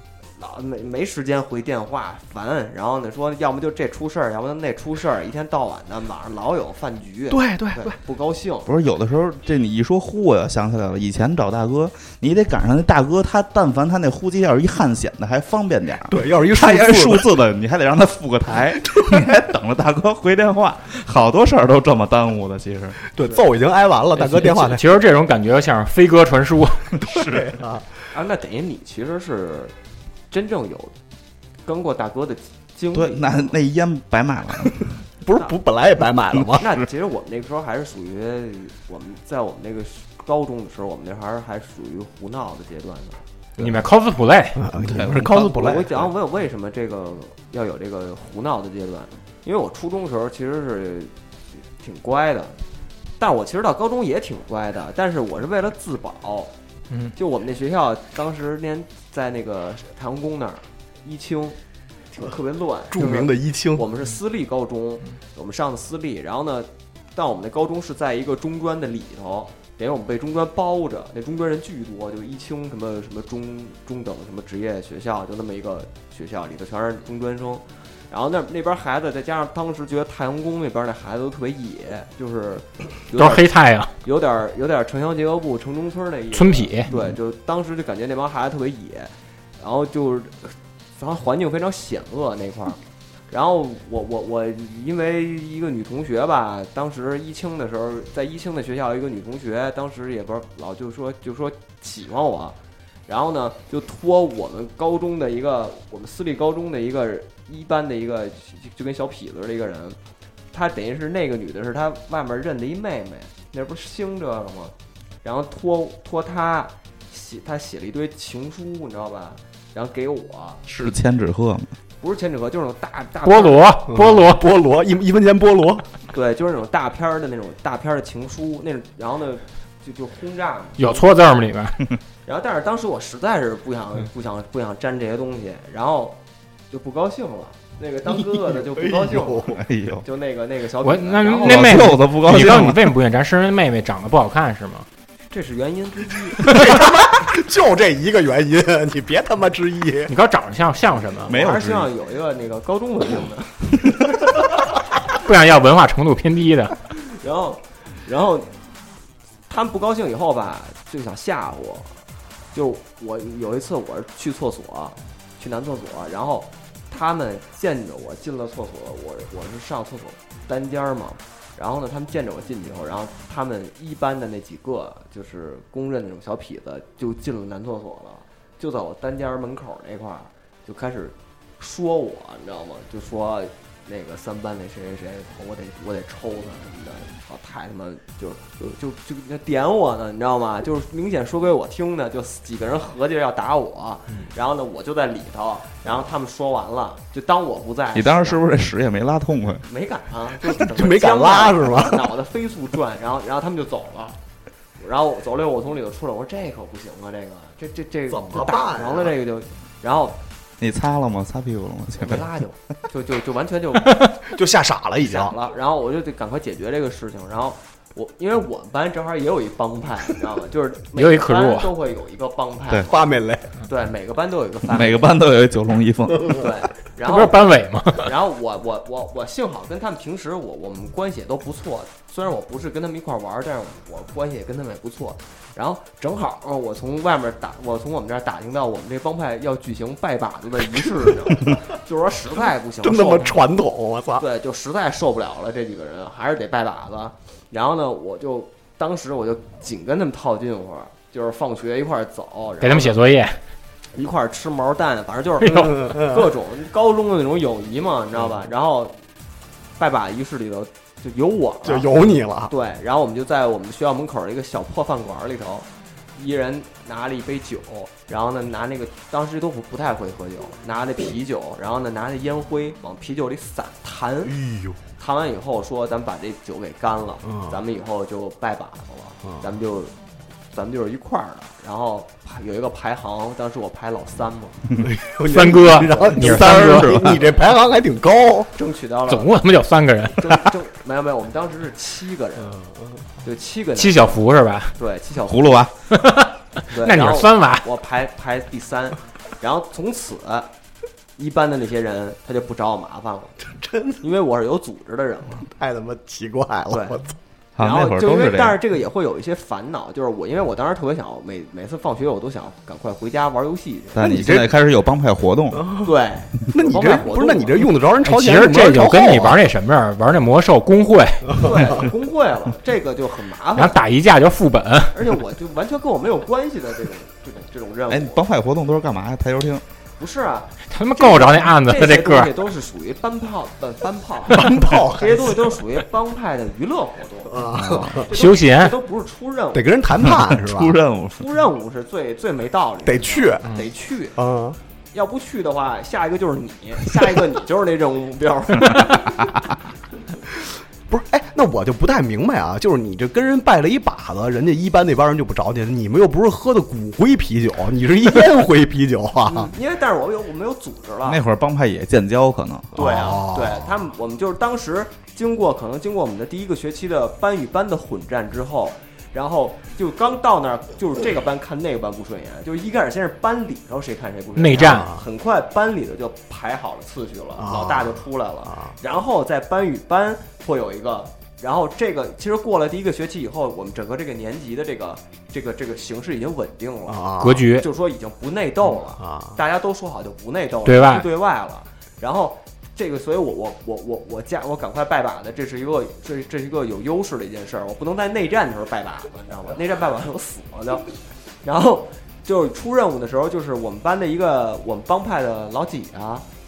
老没没时间回电话，烦。然后呢，说要么就这出事儿，要么就那出事儿，一天到晚的晚上老有饭局，对对对对，不高兴。不是有的时候这你一说呼，我又想起来了，以前找大哥，你得赶上那大哥，他但凡他那呼机要是一汉显的还方便点儿，对，要是一数他要是字数字的，你还得让他复个台，你还等着大哥回电话，好多事儿都这么耽误的，其实。 对，揍已经挨完了，大哥电话其来其实这种感觉像是飞鸽传书，啊，啊，那等于你其实是真正有跟过大哥的经历。对，那那烟白买了，不是不本来也白买了吗？那其实我们那个时候还是属于我们在我们那个高中的时候，我们那还是还属于胡闹的阶段呢。你们 cosplay 对是 cosplay，我讲我有为什么这个要有这个胡闹的阶段，因为我初中的时候其实是挺乖的，但我其实到高中也挺乖的，但是我是为了自保，嗯，就我们那学校当时那天在那个太阳宫那儿，一清挺特别乱， 著名的一清我们是私立高中，嗯我们上的私立，然后呢，但我们那高中是在一个中专的里头，等于我们被中专包着，那中专人巨多，就一清什么什么中中等什么职业学校，就那么一个学校里头全是中专生。然后那那边孩子，再加上当时觉得太阳宫那边那孩子都特别野，就是有都点是黑太阳、有点有点城乡结合部、城中村那意思。村痞，对，就当时就感觉那帮孩子特别野，然后就是，然后环境非常险恶那块儿。然后我我我因为一个女同学吧，当时一清的时候，在一清的学校有一个女同学，当时也不是老就说就说喜欢我，然后呢就托我们高中的一个我们私立高中的一个一班的一个就就跟小痞子似的一个人，他等于是那个女的是他外面认的一妹妹，那不是兴这个吗？然后托托他写他写了一堆情书，你知道吧？然后给我，是千纸鹤吗？不是千纸鹤，就是那种大大菠萝、菠萝，嗯菠萝一一分钱菠萝， 对，就是那种大片儿的那种大片儿的情书，那种然后呢就就轰炸嘛。有错字吗？里边然后但是当时我实在是不嗯想不想不想沾这些东西，然后就不高兴了。那个当哥哥的就不高兴了， 哎呦，就那个那个小我痞子那然后那妹老舅子不高你兴告诉你了，为什么不愿意咱是因为妹妹长得不好看是吗？这是原因之一。就这一个原因，你别他妈之一。你告诉我长得像像什么？没有我还是之希一望有一个那个高中文凭的。不想要文化程度偏低的，然后，然后他们不高兴以后吧，就想吓唬我。就我有一次我是去厕所，去男厕所，然后他们见着我进了厕所，我我是上厕所单间儿嘛，然后呢，他们见着我进去以后，然后他们一班的那几个就是公认的那种小痞子就进了男厕所了，就在我单间儿门口那块儿就开始说我，你知道吗？就说那个三班那谁谁谁，我得我得抽他什么的，我太他妈就就就就点我呢，你知道吗？就是明显说给我听的，就几个人合计着要打我，然后呢我就在里头，然后他们说完了，就当我不在，你当时是不是这屎也没拉痛快？没敢 啊，就整个就没敢拉是吗僵着 脑袋飞速转，然后然后他们就走了，然后走了以后我从里头出来，我说这可不行啊，这个这这这怎么这办啊打上了这个就，然后你擦了吗？擦屁股了吗？前没面拉就就就就完全 就就吓傻了已经。想了，然后我就得赶快解决这个事情，然后。我因为我们班正好也有一帮派，你知道吗？就是每有一个可入班都会有一个帮派对嘛，花美雷，对，每个班都有一个 每个班都有一九龙一 凤， 对，然这后不是班委吗？然后我我我我幸好跟他们平时我我们关系也都不错，虽然我不是跟他们一块儿玩儿，但是我关系也跟他们也不错。然后正好呃我从外面打，我从我们这儿打听到我们这帮派要举行拜把子的仪式，你知道吗 就是说实在不行，真受他妈不传统，我操！对，就实在受不了了，这几个人还是得拜把子。然后呢，我就当时我就紧跟他们套近乎，就是放学一块儿走，给他们写作作业，一块儿吃毛蛋，反正哎就是呃各种高中的那种友谊嘛，你知道嗯吧？然后拜把仪式里头就有我 就了，有你了，对，然后我们就在我们学校门口的一个小破饭馆里头，一人拿了一杯酒，然后呢拿那个当时都不不太会喝酒，拿那啤酒，然后呢拿那烟灰往啤酒里撒弹，哎呦，弹完以后说咱们把这酒给干了，嗯咱们以后就拜把子了，嗯咱们就咱们就是一块儿的。然后排有一个排行，当时我排老三嘛，三哥然后你是三三哥儿你你这排行还挺高，争取到了总共他妈有三个人，争争没有没有，我们当时是七个人，就七个人，七小福是吧？对七小葫芦娃对，那你然是后三娃，我排排第三，然后从此一班的那些人他就不找我麻烦了， 真的因为我是有组织的人了。太他妈奇怪了对，我操！好然啊像后那会儿就都因为，这但是样。这个也会有一些烦恼，就是我，因为我当时特别想每每次放学我都想赶快回家玩游戏去。但那你你现这在开始有帮派活动，对，那你我这帮派活不是？那动你嘛这用得着人朝其前，实用不着这人朝就跟后你啊玩那什么呀，玩那魔兽公会，对工会了，这个就很麻然烦后，打一架就 副本，而且我就完全跟我没有关系的这种这种这种任哎，你务。帮派活动都是干嘛呀？台球厅，不是啊，他妈够着那案子这了，些个东儿西都是属于班炮，呃，班 炮，干炮，这些东西都是属于帮派的娱乐活动，啊 休闲这都不是出任务得。跟人 谈判是吧出？任务，出任务是最最没道理的，得去得去，啊！要不去的话，下一个就是你，下一个你就是那任务目标。不是，哎，那我就不太明白啊，就是你这跟人拜了一把子，人家一般那帮人就不找你，你们又不是喝的骨灰啤酒，你是烟灰啤酒啊嗯，因为但是我有我们有组织了那。会儿帮派也建交，可能啊对啊哦，对他们，我们就是当时经过可能经过我们的第一个学期的班与班的混战之后，然后就刚到那儿，就是这个班看那个班不顺眼，就是一开始先是班里头谁看谁不顺眼，内战然后很快班里头就排好了次序了，啊老大就出来了啊，然后在班与班会有一个。然后这个其实过了第一个学期以后，我们整个这个年级的这个这个这个形势已经稳定了，啊，格局就是说已经不内斗了啊大家都说好就不内斗了，对外不对外了。然后这个，所以我我我我我加我赶快拜把子，这是一个这这是一个有优势的一件事儿，我不能在内战的时候拜把子，你知道吗？内战拜把子我死了就。然后就是出任务的时候，就是我们班的一个我们帮派的老几啊，